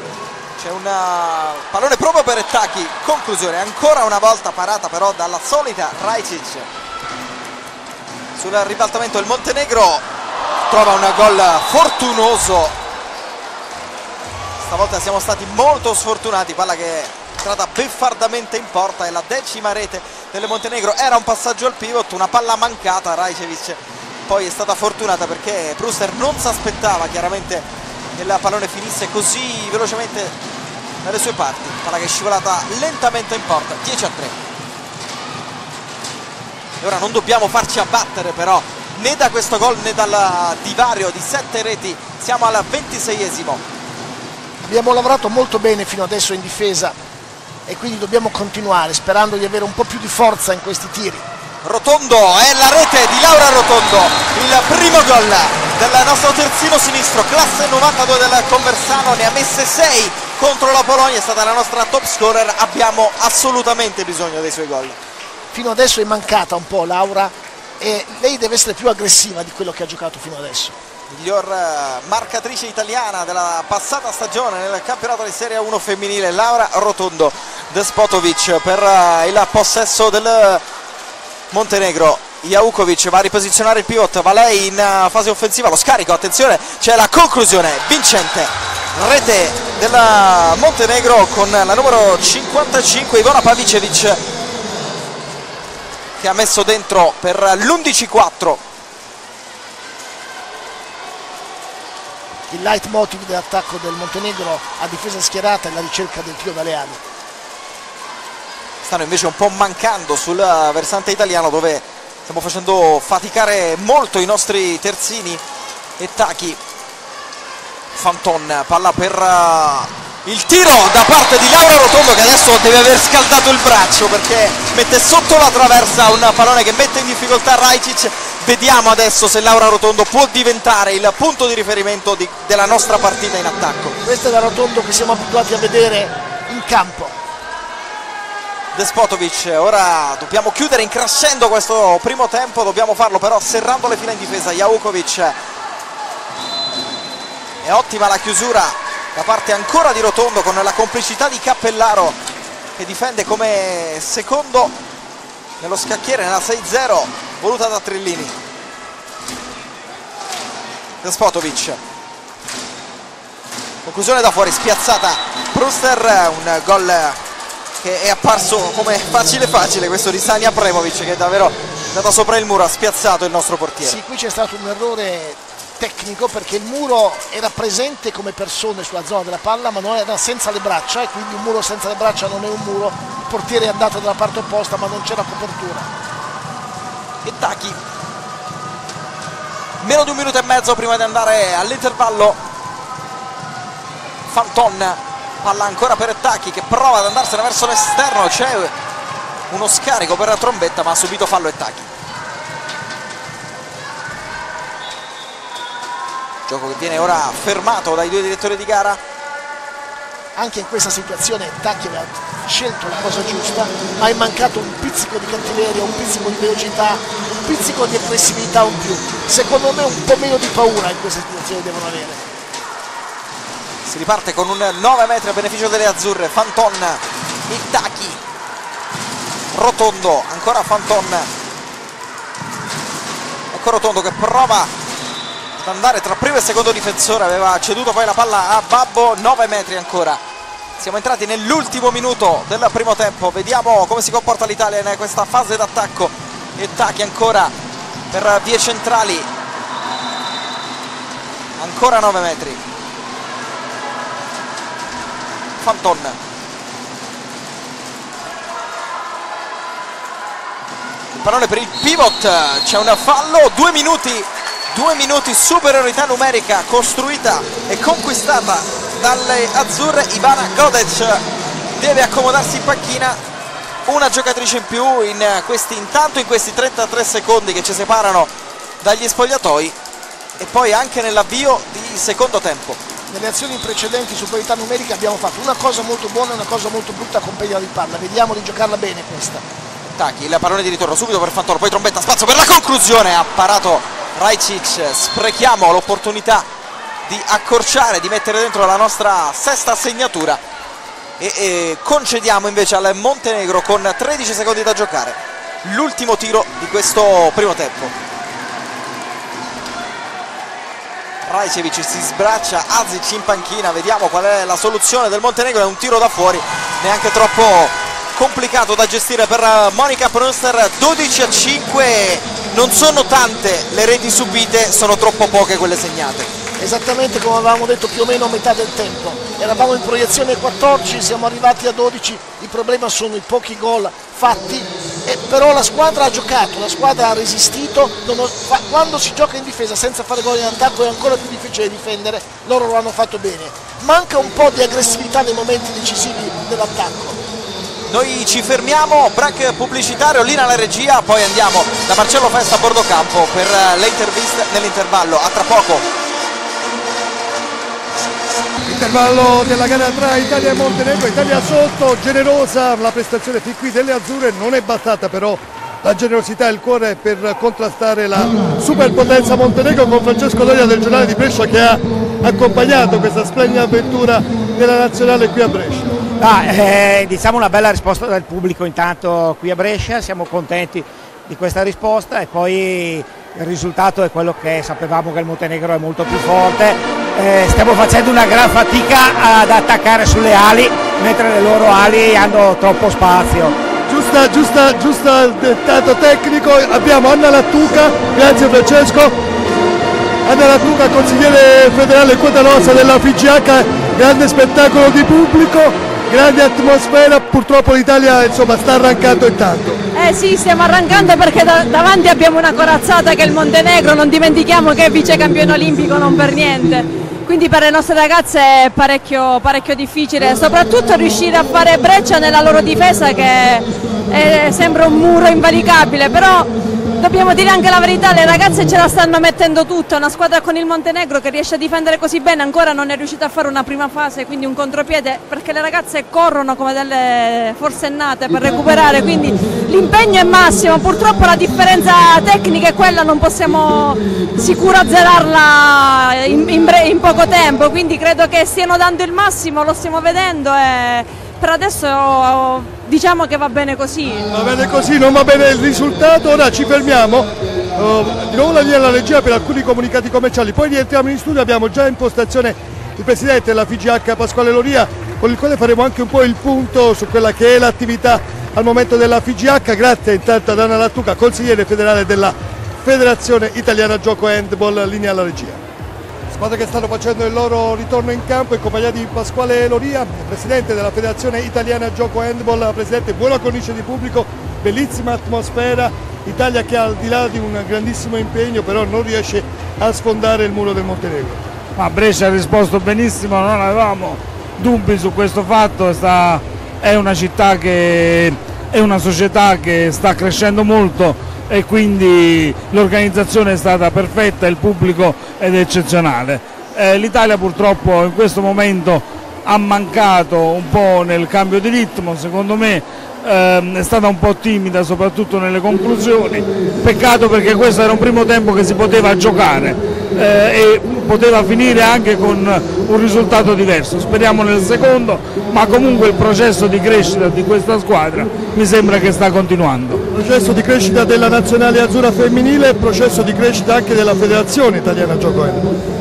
c'è un uh, pallone proprio per Ettaki conclusione ancora una volta parata però dalla solita Rajcic sul ribaltamento il Montenegro trova un gol fortunoso. Stavolta siamo stati molto sfortunati palla che è entrata beffardamente in porta è la decima rete del Montenegro era un passaggio al pivot una palla mancata Rajcevic poi è stata fortunata perché Brewster non si aspettava chiaramente che il pallone finisse così velocemente dalle sue parti. Palla che è scivolata lentamente in porta 10 a 3 e ora non dobbiamo farci abbattere però né da questo gol né dal divario di 7 reti siamo al 26esimo abbiamo lavorato molto bene fino adesso in difesa e quindi dobbiamo continuare sperando di avere un po' più di forza in questi tiri Rotondo è la rete di Laura Rotondo il primo gol del nostro terzino sinistro classe 92 del Conversano ne ha messe 6 contro la Polonia è stata la nostra top scorer abbiamo assolutamente bisogno dei suoi gol. Fino adesso è mancata un po' Laura e lei deve essere più aggressiva di quello che ha giocato fino adesso. Miglior eh, marcatrice italiana della passata stagione nel campionato di Serie 1 femminile Laura Rotondo Despotovic per eh, il possesso del Montenegro Jaukovic va a riposizionare il pivot va lei in uh, fase offensiva lo scarico attenzione c'è la conclusione vincente rete della Montenegro con la numero 55 Ivona Pavicevic che ha messo dentro per l'11-4 il leitmotiv dell'attacco del Montenegro a difesa schierata e la ricerca del tiro da Leali stanno invece un po' mancando sul versante italiano dove stiamo facendo faticare molto i nostri terzini e Tachi Fanton palla per uh, il tiro da parte di Laura Rotondo che adesso deve aver scaldato il braccio perché mette sotto la traversa un pallone che mette in difficoltà Rajcic. Vediamo adesso se Laura Rotondo può diventare il punto di riferimento di, della nostra partita in attacco. Questa è la Rotondo che siamo abituati a vedere in campo Despotovic ora dobbiamo chiudere in crescendo questo primo tempo dobbiamo farlo però serrando le fila in difesa. Jaukovic è ottima la chiusura da parte ancora di Rotondo con la complicità di Cappellaro che difende come secondo nello scacchiere nella 6-0 voluta da Trillini Despotovic. Conclusione da fuori spiazzata. Brewster un gol che è apparso come facile facile questo di Sani Apremovic che è davvero andato sopra il muro ha spiazzato il nostro portiere. Sì qui c'è stato un errore tecnico perché il muro era presente come persone sulla zona della palla ma non era senza le braccia e quindi un muro senza le braccia non è un muro. Il portiere è andato dalla parte opposta ma non c'era copertura. E Tachi meno di un minuto e mezzo prima di andare all'intervallo Fanton palla ancora per Tachi che prova ad andarsene verso l'esterno. C'è uno scarico per la trombetta ma ha subito fallo e Tachi gioco che viene ora fermato dai due direttori di gara. Anche in questa situazione Tacchi aveva scelto la cosa giusta ma è mancato un pizzico di cattiveria un pizzico di velocità un pizzico di aggressività in più. Secondo me un po' meno di paura in questa situazione devono avere si riparte con un 9 metri a beneficio delle azzurre. Fanton Itaki. Rotondo ancora Fanton. Ecco Rotondo che prova ad andare tra primo e secondo difensore. Aveva ceduto poi la palla a Babbo. 9 metri ancora. Siamo entrati nell'ultimo minuto del primo tempo. Vediamo come si comporta l'Italia in questa fase d'attacco. Tachi ancora per vie centrali. Ancora 9 metri Fanton parole per il pivot c'è un fallo due minuti due minuti superiorità numerica costruita e conquistata dalle azzurre. Ivana Godec deve accomodarsi in panchina. Una giocatrice in più in questi, intanto in questi 33 secondi che ci separano dagli spogliatoi e poi anche nell'avvio di secondo tempo nelle azioni precedenti superiorità numerica abbiamo fatto una cosa molto buona e una cosa molto brutta con peglia di palla vediamo di giocarla bene questa. Tachi, il pallone di ritorno subito per Fantoro poi trombetta spazio per la conclusione ha parato Rajcic sprechiamo l'opportunità di accorciare, di mettere dentro la nostra sesta segnatura e, e concediamo invece al Montenegro con 13 secondi da giocare l'ultimo tiro di questo primo tempo Rajcevic si sbraccia, Azic in panchina, vediamo qual è la soluzione del Montenegro, è un tiro da fuori, neanche troppo complicato da gestire per Monica Prunster, 12 a 5 non sono tante le reti subite, sono troppo poche quelle segnate. Esattamente come avevamo detto più o meno a metà del tempo. Eravamo in proiezione 14, siamo arrivati a 12, il problema sono i pochi gol fatti, eh, però la squadra ha giocato, la squadra ha resistito, quando si gioca in difesa senza fare gol in attacco è ancora più difficile difendere, loro lo hanno fatto bene. Manca un po' di aggressività nei momenti decisivi dell'attacco noi ci fermiamo, break pubblicitario, lì nella regia, poi andiamo da Marcello Festa a bordo campo per le interviste nell'intervallo. A tra poco. Intervallo della gara tra Italia e Montenegro, Italia sotto, generosa, la prestazione fin qui delle azzurre non è bastata però la generosità e il cuore per contrastare la superpotenza Montenegro con Francesco Doria del giornale di Brescia che ha accompagnato questa splendida avventura della nazionale qui a Brescia. Ah, eh, diciamo una bella risposta dal pubblico intanto qui a Brescia, siamo contenti di questa risposta e poi il risultato è quello che sapevamo che il Montenegro è molto più forte, eh, stiamo facendo una gran fatica ad attaccare sulle ali mentre le loro ali hanno troppo spazio. Giusta, giusta, giusta dettato tecnico, abbiamo Anna Lattuca, grazie Francesco, Anna Lattuca consigliere federale quota rossa della FIGH, grande spettacolo di pubblico, grande atmosfera, purtroppo l'Italia insomma, sta arrancando intanto. Sì, stiamo arrancando perché da davanti abbiamo una corazzata che è il Montenegro, non dimentichiamo che è vice campione olimpico non per niente. Quindi per le nostre ragazze è parecchio, parecchio difficile, soprattutto riuscire a fare breccia nella loro difesa che è, sembra un muro invalicabile, però dobbiamo dire anche la verità, le ragazze ce la stanno mettendo tutta, una squadra con il Montenegro che riesce a difendere così bene ancora non è riuscita a fare una prima fase, quindi un contropiede perché le ragazze corrono come delle forsennate per recuperare, quindi l'impegno è massimo, purtroppo la differenza tecnica è quella, non possiamo sicuro azzerarla in, in, in poco tempo, quindi credo che stiano dando il massimo, lo stiamo vedendo e per adesso diciamo che va bene così. Va bene così, non va bene il risultato, ora ci fermiamo. Uh, di nuovo la linea alla regia per alcuni comunicati commerciali, poi rientriamo in studio, abbiamo già in postazione il presidente della FIGH Pasquale Loria con il quale faremo anche un po' il punto su quella che è l'attività al momento della FIGH. Grazie intanto ad Anna Lattuca, consigliere federale della Federazione Italiana Gioco Handball, linea alla regia. Squadre che stanno facendo il loro ritorno in campo in compagnia di Pasquale Loria, presidente della Federazione Italiana Gioco Handball, presidente buona cornice di pubblico, bellissima atmosfera, Italia che al di là di un grandissimo impegno però non riesce a sfondare il muro del Montenegro. Ma Brescia ha risposto benissimo, non avevamo dubbi su questo fatto, sta, è una città che è una società che sta crescendo molto e quindi l'organizzazione è stata perfetta, il pubblico è eccezionale. Eh, L'Italia purtroppo in questo momento ha mancato un po' nel cambio di ritmo, secondo me ehm, è stata un po' timida soprattutto nelle conclusioni, peccato perché questo era un primo tempo che si poteva giocare eh, e poteva finire anche con un risultato diverso, speriamo nel secondo, ma comunque il processo di crescita di questa squadra mi sembra che sta continuando. Processo di crescita della nazionale azzurra femminile e processo di crescita anche della Federazione Italiana Gioco Handball.